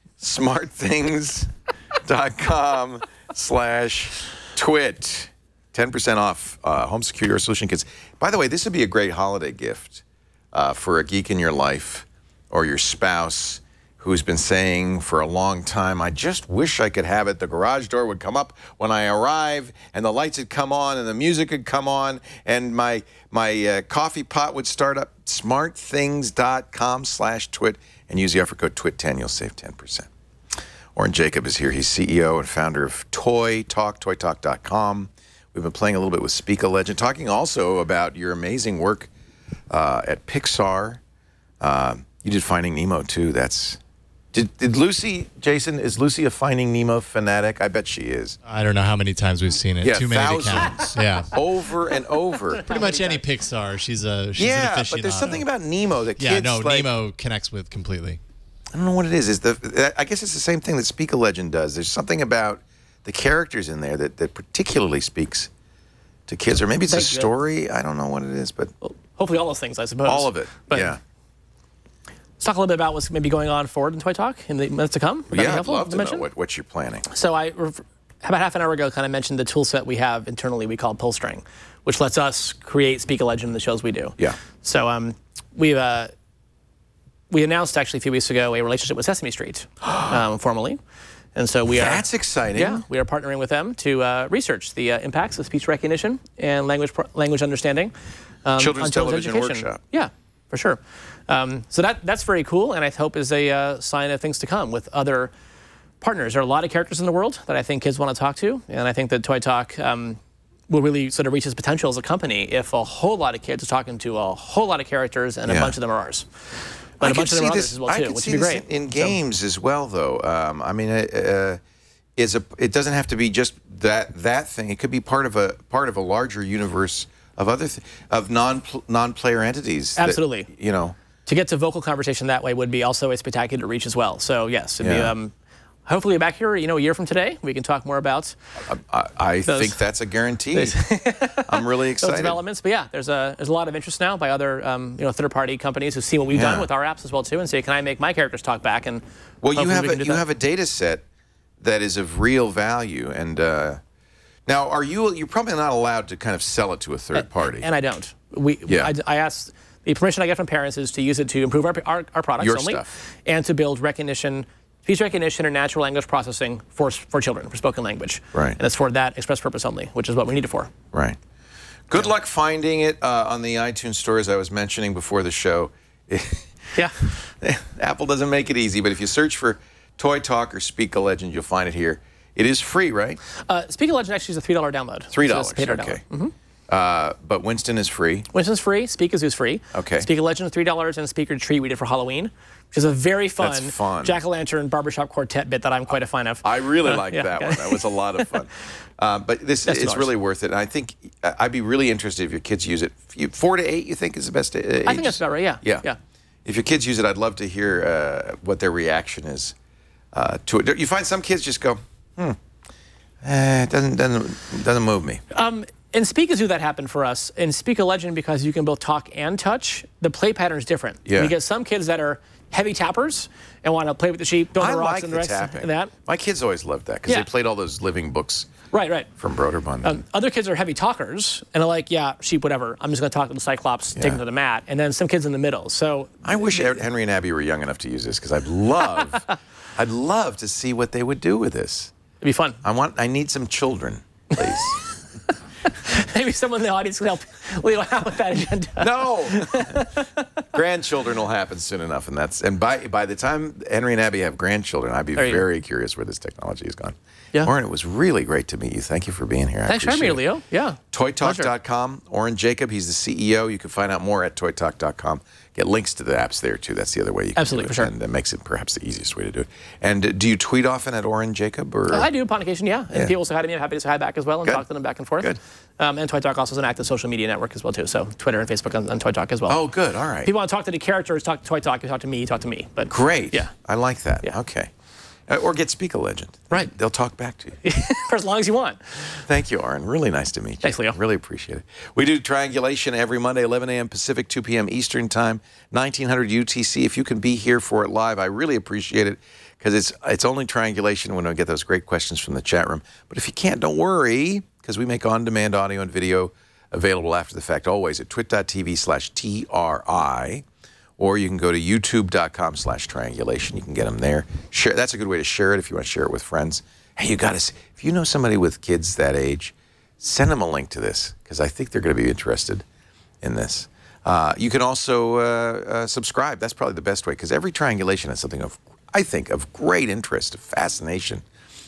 Smartthings.com slash twit. 10% off uh, home security or solution kits. By the way, this would be a great holiday gift uh, for a geek in your life. Or your spouse who's been saying for a long time, I just wish I could have it. The garage door would come up when I arrive, and the lights would come on, and the music would come on, and my my uh, coffee pot would start up. Smartthings.com slash twit, and use the offer code twit10. You'll save 10%. Oren Jacob is here. He's CEO and founder of ToyTalk, toytalk.com. We've been playing a little bit with SpeakaLegend, talking also about your amazing work uh, at Pixar. Uh, you did Finding Nemo too. That's did, did Lucy, Jason, is Lucy a Finding Nemo fanatic? I bet she is. I don't know how many times we've seen it. Yeah, Too many to count. Yeah. Over and over. Pretty much any Pixar. She's a she's an yeah, aficionado. but there's something about Nemo that yeah, kids no, like. Nemo connects with completely. I don't know what it is. Is the I guess it's the same thing that SpeakaLegend does. There's something about the characters in there that, that particularly speaks to kids, or maybe it's a Thank you. story. I don't know what it is, but Hopefully, all those things, I suppose. all of it. But yeah. Let's talk a little bit about what's maybe going on forward in ToyTalk in the months to come. Would Yeah, I'd love to know what, what you're planning. So I, about half an hour ago, kind of mentioned the tool set we have internally we call Pullstring, which lets us create SpeakaLegend in the shows we do. Yeah. So um, we've uh, we announced actually a few weeks ago a relationship with Sesame Street, um, formally, and so we are. That's exciting. Yeah, we are partnering with them to uh, research the uh, impacts of speech recognition and language language understanding. um, Children's on television education. workshop. Yeah, for sure. Um, so that that's very cool, and I hope is a uh, sign of things to come with other partners. There are a lot of characters in the world that I think kids want to talk to, and I think that ToyTalk um, will really sort of reach its potential as a company if a whole lot of kids are talking to a whole lot of characters, and Yeah. a bunch of them are ours. But I a bunch of them are others this- as well I too, could which see would be great. in So- games as well, though. Um, I mean, uh, is a it doesn't have to be just that that thing. It could be part of a part of a larger universe of other th- of non non player entities. that, Absolutely. you know. To get to vocal conversation that way would be also a spectacular reach as well. So yes, it'd be, um, hopefully back here, you know, a year from today, we can talk more about I, I Those- think that's a guarantee. I'm really excited. those developments. But yeah, there's a there's a lot of interest now by other um, you know third party companies who see what we've Yeah. done with our apps as well too, and say, can I make my characters talk back? And Well, you have we a, you that. have a data set that is of real value, and uh, now are you you're probably not allowed to kind of sell it to a third party. and I don't. We Yeah. I, I asked the permission I get from parents is to use it to improve our our, our products Your only, stuff. and to build recognition. Speech recognition and natural language processing for, for children, for spoken language. Right. And it's for that express purpose only, which is what we need it for. Right. Good luck finding it uh, on the iTunes store, as I was mentioning before the show. Yeah. Apple doesn't make it easy, but if you search for ToyTalk or SpeakaLegend, you'll find it here. It is free, right? Uh, SpeakaLegend actually is a three dollar download. Three So dollars. it's paid or okay. download. Mhm. Uh, but Winston is free. Winston's free. Speak is free. Okay. SpeakaLegend is three dollars, and SpeakaTreat we did for Halloween, which is a very fun, fun. jack o' lantern barbershop quartet bit that I'm quite a fan of. I really Uh, liked yeah, that yeah. one. That was a lot of fun. Uh, but this That's it's really worth it. And I think uh, I'd be really interested if your kids use it. Four to eight, you think is the best uh, age? I think that's about right. Yeah. Yeah. Yeah. If your kids use it, I'd love to hear uh, what their reaction is uh, to it. You find some kids just go, hmm, eh, it doesn't doesn't doesn't move me. Um, in SpeakaZoo that happened for us. In SpeakaLegend, because you can both talk and touch, the play pattern is different. Yeah. We get some kids that are heavy tappers and want to play with the sheep, throw I the rocks like and the the rest tapping. and that. My kids always loved that because Yeah. they played all those living books Right, right. from Broderbund. Um, other kids are heavy talkers and are like, yeah, sheep, whatever. I'm just going to talk to the Cyclops, take Yeah. them to the mat. And then some kids in the middle. So I wish Henry and Abby were young enough to use this because I'd love, I'd love to see what they would do with this. it'd be fun. I want, I need some children, please. Maybe someone in the audience can help Leo out with that agenda. no, grandchildren will happen soon enough, and that's and by by the time Henry and Abby have grandchildren, I'd be There you go. very curious where this technology has gone. Yeah. Oren, it was really great to meet you. Thank you for being here. Thanks for having me. Leo. Yeah. ToyTalk.com. Oren Jacob, he's the CEO. You can find out more at ToyTalk.com. Get links to the apps there too. That's the other way you can Absolutely, do it, for sure. and that makes it perhaps the easiest way to do it. And uh, do you tweet often at Oren Jacob or? I do upon occasion, yeah. And Yeah. people say hi to me. I'm happy to say hi back as well and Good. talk to them back and forth. Good. Um, and ToyTalk also is an active social media network as well too. So Twitter and Facebook on, on ToyTalk as well. Oh, good. All right. People want to talk to the characters, talk to ToyTalk, you talk to me, you talk to me. But Great. Yeah. I like that. Yeah. Okay. Uh, or get SpeakaLegend. Right. They'll talk back to you. for as long as you want. Thank you, Oren. Really nice to meet you. Thanks, Leo. Really appreciate it. We do triangulation every Monday, 11 a.m. Pacific, 2 p.m. Eastern Time, 1900 UTC. If you can be here for it live, I really appreciate it because it's it's only triangulation when I get those great questions from the chat room. But if you can't, don't worry because we make on-demand audio and video available after the fact always at twit.tv slash TRI or you can go to youtube.com slash triangulation. You can get them there. Share. That's a good way to share it if you want to share it with friends. Hey, you got to, if you know somebody with kids that age, send them a link to this because I think they're going to be interested in this. Uh, you can also uh, uh, subscribe. That's probably the best way because every triangulation has something of, I think, of great interest, of fascination.